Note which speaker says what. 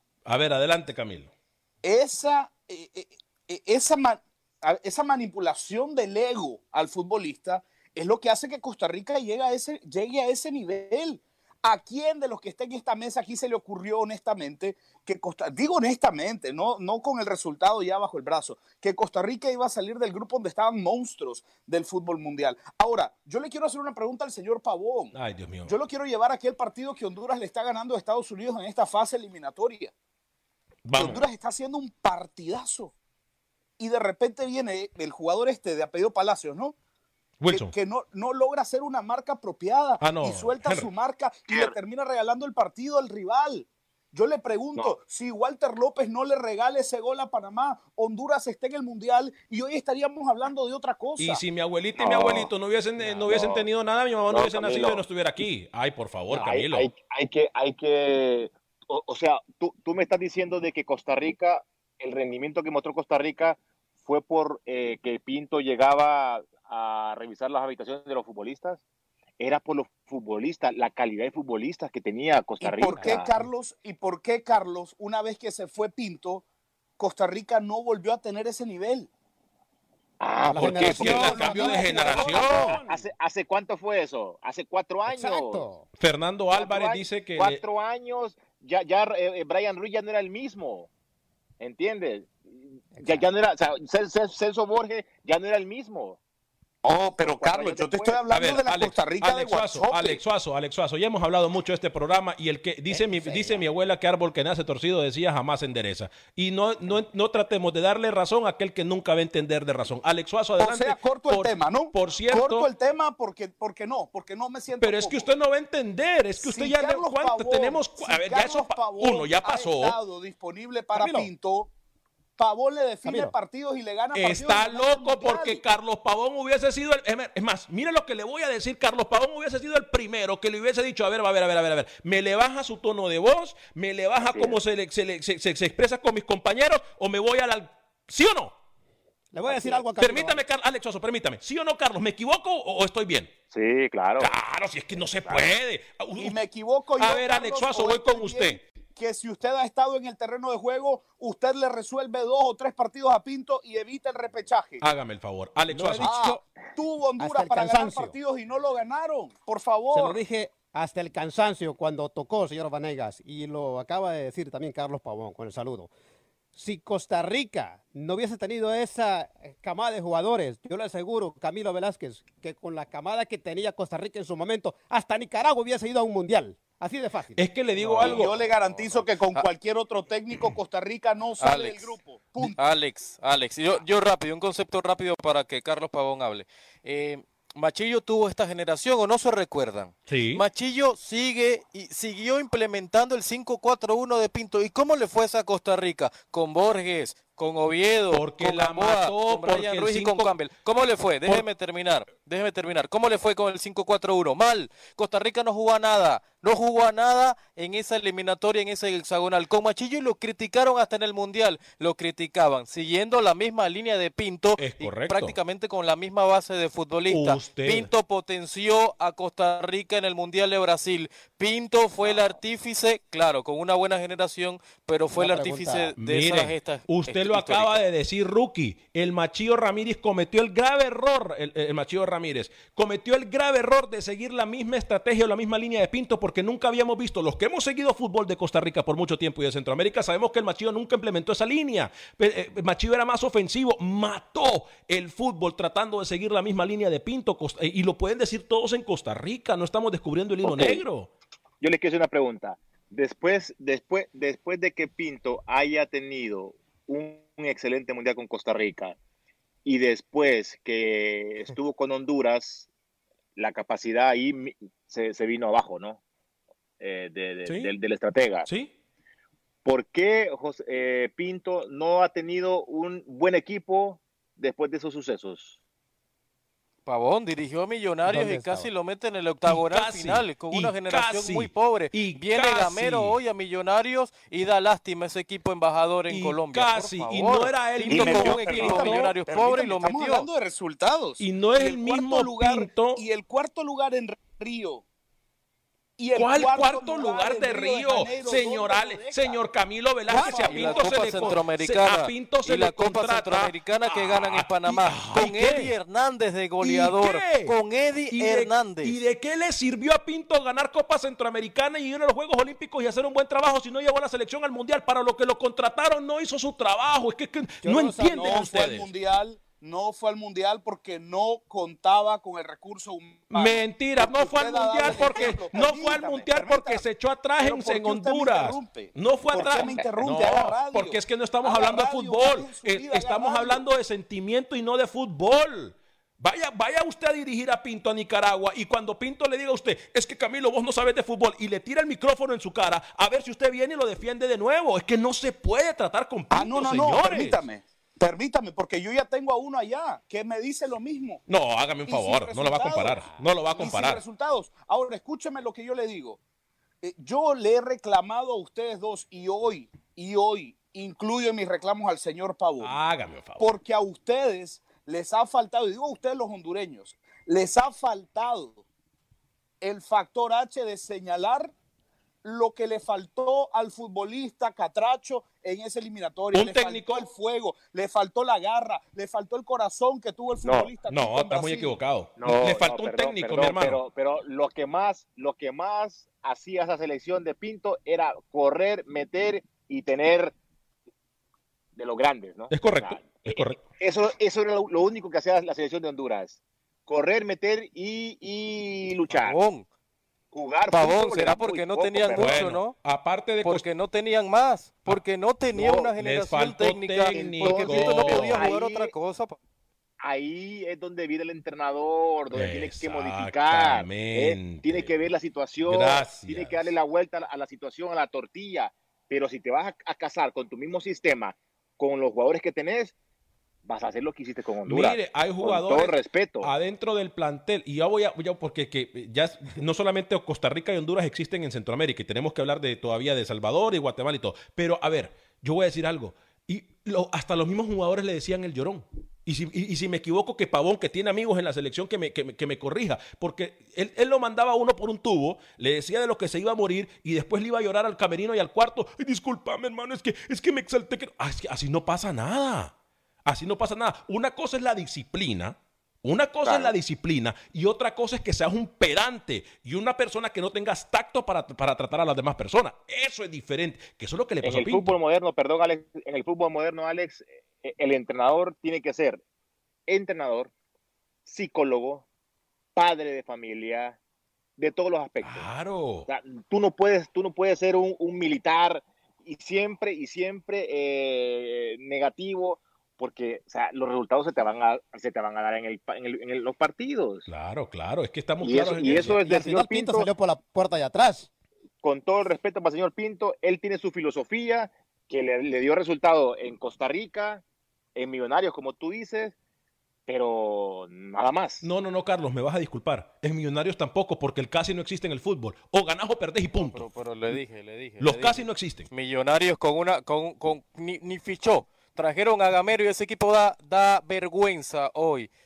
Speaker 1: A ver, adelante, Camilo.
Speaker 2: esa, eh, eh, eh, esa, esa manipulación del ego al futbolista es lo que hace que Costa Rica llegue a ese, llegue a ese nivel. ¿A quién de los que está en esta mesa aquí se le ocurrió honestamente que Costa, digo honestamente, no, no con el resultado ya bajo el brazo, que Costa Rica iba a salir del grupo donde estaban monstruos del fútbol mundial? Ahora, yo le quiero hacer una pregunta al señor Pavón.
Speaker 1: Ay, Dios mío.
Speaker 2: Yo lo quiero llevar a aquel partido que Honduras le está ganando a Estados Unidos en esta fase eliminatoria.
Speaker 1: Vamos.
Speaker 2: Honduras está haciendo un partidazo. Y de repente viene el jugador este de apellido Palacios, ¿no? Que,
Speaker 1: Wilson.
Speaker 2: que no, no logra hacer una marca apropiada
Speaker 1: Ah, no,
Speaker 2: y suelta
Speaker 1: Henry.
Speaker 2: su marca y le termina regalando el partido al rival. Yo le pregunto, si Walter López no le regala ese gol a Panamá, Honduras está en el Mundial y hoy estaríamos hablando de otra cosa.
Speaker 1: Y si mi abuelita y mi abuelito no hubiesen, eh, no hubiesen
Speaker 3: No.
Speaker 1: tenido nada, mi mamá no,
Speaker 3: No,
Speaker 1: hubiese nacido y no estuviera aquí. Ay, por favor,
Speaker 3: hay,
Speaker 1: Camilo.
Speaker 3: hay- hay que, hay que, o, o sea, tú, tú me estás diciendo de que Costa Rica, el rendimiento que mostró Costa Rica fue por eh, que Pinto llegaba a revisar las habitaciones de los futbolistas. Era por los futbolistas, la calidad de futbolistas que tenía Costa
Speaker 2: ¿Y
Speaker 3: Rica.
Speaker 2: por qué Carlos? ¿Y por qué Carlos, una vez que se fue Pinto, Costa Rica no volvió a tener ese nivel.
Speaker 3: Ah, Porque
Speaker 1: el cambio de generación.
Speaker 3: ¿Hace, ¿Hace cuánto fue eso? ¿Hace cuatro años?
Speaker 4: Exacto.
Speaker 1: Fernando
Speaker 3: Cuatro
Speaker 1: Álvarez
Speaker 3: años-
Speaker 1: dice que...
Speaker 3: Cuatro años, ya, ya eh, Brian Ruiz ya no era el mismo. ¿Entiendes? Ya, ya no era, o sea, Celso Borges ya no era el mismo.
Speaker 2: Oh, pero Carlos, yo te estoy hablando
Speaker 1: ver,
Speaker 2: de la
Speaker 1: Alex,
Speaker 2: Costa Rica
Speaker 1: Alex
Speaker 2: de
Speaker 1: Suazo. Alex Suazo, Alex Suazo, ya hemos hablado mucho de este programa y el que dice mi, dice mi abuela que árbol que nace torcido decía jamás endereza. Y no, no, no tratemos de darle razón a aquel que nunca va a entender de razón. Alex Suazo,
Speaker 2: O
Speaker 1: adelante.
Speaker 2: sea, corto el tema, ¿no?
Speaker 1: Por cierto,
Speaker 2: Corto el tema porque, porque no, porque no me siento
Speaker 1: pero es que usted no va a entender, es que usted
Speaker 2: Si
Speaker 1: ya le cuánto tenemos,
Speaker 2: si
Speaker 1: a ver, ya eso uno ya
Speaker 2: ha
Speaker 1: pasó.
Speaker 2: estado disponible para
Speaker 1: Camilo.
Speaker 2: Pinto. Pavón le define
Speaker 4: Camilo.
Speaker 2: partidos y le gana partidos.
Speaker 1: Está loco porque Carlos Pavón hubiese sido el. Es más, mire lo que le voy a decir. Carlos Pavón hubiese sido el primero que le hubiese dicho: A ver, a ver, a ver, a ver, a ver. Me le baja su tono de voz, me le baja cómo se, le- se, le- se- se- se expresa con mis compañeros, o me voy a la. ¿Sí o no?
Speaker 4: Le voy a decir algo a Camilo.
Speaker 1: Permítame, Car- Alex Oso, permítame. ¿Sí o no, Carlos? ¿Me equivoco o, o estoy bien?
Speaker 3: Sí, claro.
Speaker 1: Claro, si es que no se puede.
Speaker 2: Y me equivoco yo.
Speaker 1: A ver,
Speaker 2: Carlos,
Speaker 1: Alex Suazo,
Speaker 2: o
Speaker 1: voy
Speaker 2: estoy
Speaker 1: con
Speaker 2: bien,
Speaker 1: usted.
Speaker 2: Que si usted ha estado en el terreno de juego, usted le resuelve dos o tres partidos a Pinto y evita el repechaje.
Speaker 1: Hágame el favor. Alex Suazo.
Speaker 4: dicho
Speaker 2: Ah, tuvo Honduras para ganar partidos y no lo ganaron. Por
Speaker 4: Se lo
Speaker 2: favor.
Speaker 4: dije hasta el cansancio cuando tocó, señor Vanegas, y lo acaba de decir también Carlos Pavón con el saludo. Si Costa Rica no hubiese tenido esa camada de jugadores, yo le aseguro, Camilo Velázquez, que con la camada que tenía Costa Rica en su momento, hasta Nicaragua hubiese ido a un mundial. Así de fácil.
Speaker 1: Es que le digo algo.
Speaker 2: Yo le garantizo que con cualquier otro técnico Costa Rica no sale
Speaker 5: Alex.
Speaker 2: del grupo. Punto.
Speaker 5: Alex, Alex, yo, yo rápido, un concepto rápido para que Carlos Pavón hable. Eh, Machillo tuvo esta generación o no se recuerdan.
Speaker 1: Sí.
Speaker 5: Machillo sigue y siguió implementando el 5-4-1 de Pinto. ¿Y cómo le fue esa Costa Rica? Con Borges, con Oviedo,
Speaker 1: Porque
Speaker 5: con
Speaker 1: la
Speaker 5: Gamboa,
Speaker 1: mató,
Speaker 5: con Brian
Speaker 1: porque
Speaker 5: Ruiz y con Campbell. ¿Cómo le fue? Déjeme terminar, déjeme terminar. ¿Cómo le fue con el 5-4-1? Mal. Costa Rica no jugó a nada, no jugó a nada en esa eliminatoria, en ese hexagonal. Con Machillo y lo criticaron hasta en el Mundial, lo criticaban, siguiendo la misma línea de Pinto
Speaker 1: Es
Speaker 5: y
Speaker 1: correcto.
Speaker 5: prácticamente con la misma base de futbolista.
Speaker 1: Usted.
Speaker 5: Pinto potenció a Costa Rica en el Mundial de Brasil. Pinto fue el artífice, claro, con una buena generación, pero fue
Speaker 4: Una
Speaker 5: el artífice
Speaker 4: pregunta.
Speaker 5: de esas gestas.
Speaker 1: usted lo acaba de decir, rookie. El Machillo Ramírez cometió el grave error, el, el Machillo Ramírez, cometió el grave error de seguir la misma estrategia o la misma línea de Pinto porque nunca habíamos visto, los que hemos seguido fútbol de Costa Rica por mucho tiempo y de Centroamérica, sabemos que el Machillo nunca implementó esa línea. Eh, El Machillo era más ofensivo, mató el fútbol tratando de seguir la misma línea de Pinto Costa- y lo pueden decir todos en Costa Rica, no estamos descubriendo el hilo negro.
Speaker 3: Yo le quiero hacer una pregunta. Después, después, después de que Pinto haya tenido un, un excelente mundial con Costa Rica y después que estuvo con Honduras, la capacidad ahí se, se vino abajo, ¿no? Eh, de- de-
Speaker 1: Sí.
Speaker 3: del, del estratega.
Speaker 1: ¿Sí?
Speaker 3: ¿Por qué José- eh, Pinto no ha tenido un buen equipo después de esos sucesos?
Speaker 5: Pavón dirigió a Millonarios
Speaker 4: ¿Dónde
Speaker 5: y casi lo mete en el octagonal
Speaker 1: casi,
Speaker 5: final con una generación
Speaker 1: casi,
Speaker 5: muy pobre.
Speaker 1: y
Speaker 5: Viene
Speaker 1: casi.
Speaker 5: Gamero hoy a Millonarios y da lástima ese equipo embajador en
Speaker 1: Y
Speaker 5: Colombia. por
Speaker 1: casi, y no era él
Speaker 5: Pinto
Speaker 1: mismo.
Speaker 5: con un equipo Millonarios
Speaker 2: Permítame,
Speaker 5: pobre y lo
Speaker 2: estamos
Speaker 5: metió.
Speaker 2: hablando de resultados.
Speaker 1: Y no es
Speaker 2: Y
Speaker 1: el mismo
Speaker 2: lugar,
Speaker 1: Pinto.
Speaker 2: Y el cuarto lugar en Río. Y el
Speaker 1: ¿Cuál cuarto, lugar, de Río?
Speaker 2: Janeiro,
Speaker 1: señor,
Speaker 2: ¿dónde
Speaker 1: Ale- señor Camilo Velázquez, si a Pinto se le con-
Speaker 5: Centroamericana.
Speaker 1: se- a Pinto se
Speaker 5: y la
Speaker 1: le
Speaker 5: Copa
Speaker 1: contrata.
Speaker 5: Centroamericana que ganan en
Speaker 1: Ah,
Speaker 5: Panamá.
Speaker 1: ay,
Speaker 5: con. Eddie Hernández de goleador. Con Eddie
Speaker 1: ¿Y de-
Speaker 5: Hernández.
Speaker 1: ¿Y de qué le sirvió a Pinto ganar Copa Centroamericana y ir a los Juegos Olímpicos y hacer un buen trabajo si no llevó a la selección al Mundial? Para lo que lo contrataron no hizo su trabajo. Es que, no entienden
Speaker 2: no fue al
Speaker 1: ustedes.
Speaker 2: mundial, no fue al mundial porque no contaba con el recurso humano.
Speaker 1: Mentira, no fue al mundial porque no fue al mundial porque se echó atrás en,
Speaker 2: ¿por qué
Speaker 1: en
Speaker 2: usted me
Speaker 1: Honduras. No fue
Speaker 2: ¿Por qué
Speaker 1: atrás.
Speaker 2: me interrumpe?
Speaker 1: No,
Speaker 2: Haga radio.
Speaker 1: porque es que no estamos hablando de fútbol. Eh,
Speaker 2: vida,
Speaker 1: estamos hablando de sentimiento y no de fútbol. Vaya, vaya usted a dirigir a Pinto a Nicaragua y cuando Pinto le diga a usted, es que Camilo, vos no sabes de fútbol y le tira el micrófono en su cara, a ver si usted viene y lo defiende de nuevo. Es que no se puede tratar con Pinto,
Speaker 2: Ah, no, no, no,
Speaker 1: señores.
Speaker 2: permítame. Permítame, porque yo ya tengo a uno allá que me dice lo mismo.
Speaker 1: No, hágame un favor, no lo va a comparar. No lo va a comparar.
Speaker 2: resultados. Ahora, escúcheme lo que yo le digo. Eh, yo le he reclamado a ustedes dos y hoy, y hoy, incluyo en mis reclamos al señor Pavón.
Speaker 1: Hágame un favor.
Speaker 2: Porque a ustedes les ha faltado, y digo a ustedes los hondureños, les ha faltado el factor H de señalar lo que le faltó al futbolista Catracho en esa eliminatoria.
Speaker 1: Un
Speaker 2: le
Speaker 1: técnico-
Speaker 2: faltó el fuego, le faltó la garra, le faltó el corazón que tuvo el
Speaker 3: No,
Speaker 2: futbolista.
Speaker 1: No, estás muy equivocado.
Speaker 3: No,
Speaker 1: Le
Speaker 3: no,
Speaker 1: faltó un
Speaker 3: perdón,
Speaker 1: técnico,
Speaker 3: perdón,
Speaker 1: mi hermano.
Speaker 3: Pero, pero lo que más, lo que más hacía esa selección de Pinto era correr, meter y tener de los grandes, ¿no?
Speaker 1: Es correcto,
Speaker 3: O sea,
Speaker 1: es correcto.
Speaker 3: Eso, eso era lo, lo único que hacía la selección de Honduras. Correr, meter y, y luchar. Jugar
Speaker 5: Pavón, será porque no
Speaker 3: poco,
Speaker 5: tenían mucho,
Speaker 1: Bueno,
Speaker 5: ¿no?
Speaker 1: Aparte de
Speaker 5: Porque no tenían más, porque no tenía
Speaker 3: No,
Speaker 5: una generación técnica,
Speaker 1: técnico.
Speaker 5: porque Pinto no podía jugar
Speaker 3: Ahí-
Speaker 5: otra cosa.
Speaker 3: ahí es donde viene el entrenador, donde tiene que modificar. ¿eh? tiene que ver la situación,
Speaker 1: Gracias.
Speaker 3: tiene que darle la vuelta a la, a la situación, a la tortilla. Pero si te vas a, a casar con tu mismo sistema, con los jugadores que tenés, vas a hacer lo que hiciste con Honduras.
Speaker 1: Mire, hay
Speaker 3: Con
Speaker 1: jugadores
Speaker 3: todo respeto.
Speaker 1: adentro del plantel. Y ya voy a, ya porque que ya no solamente Costa Rica y Honduras existen en Centroamérica y tenemos que hablar de todavía de Salvador y Guatemala y todo. Pero a ver, yo voy a decir algo. Y lo- hasta los mismos jugadores le decían el llorón. Y si, y- y si me equivoco, que Pavón, que tiene amigos en la selección, que me, que me, que me corrija. Porque él, él lo mandaba a uno por un tubo, le decía de lo que se iba a morir y después le iba a llorar al camerino y al cuarto. Ay, discúlpame, hermano, es que, es que me exalté. Que... Ah, es que así no pasa nada. Así no pasa nada. Una cosa es la disciplina. Una cosa es la disciplina y otra cosa es que seas un pedante y una persona que no tengas tacto para, para tratar a las demás personas. Eso es diferente. Que eso es lo que le
Speaker 3: en
Speaker 1: pasó a
Speaker 3: el
Speaker 1: Pinto.
Speaker 3: fútbol moderno, perdón, Alex, en el fútbol moderno, Alex, eh, el entrenador tiene que ser entrenador, psicólogo, padre de familia, de todos los aspectos.
Speaker 1: Claro.
Speaker 3: O sea, tú no puedes, tú no puedes ser un, un militar y siempre y siempre eh, negativo porque o sea, los resultados se te van a, se te van a dar en, el, en, el- en el- los partidos.
Speaker 1: Claro, claro. Es que estamos
Speaker 3: Y
Speaker 1: claros
Speaker 3: eso,
Speaker 1: en
Speaker 3: y eso es del señor
Speaker 4: Pinto
Speaker 3: Pinto.
Speaker 4: salió por la puerta de atrás.
Speaker 3: Con todo el respeto para el señor Pinto, él tiene su filosofía que le, le dio resultado en Costa Rica, en Millonarios, como tú dices, pero nada más.
Speaker 1: No, no, no, Carlos, me vas a disculpar. En Millonarios tampoco, porque el casi no existe en el fútbol. O ganás o perdés y punto.
Speaker 5: Pero, pero le dije, le dije.
Speaker 1: Los
Speaker 5: le
Speaker 1: casi
Speaker 5: dije.
Speaker 1: no existen.
Speaker 5: Millonarios con una, con, con ni, ni fichó. Trajeron a Gamero y ese equipo da, da vergüenza hoy.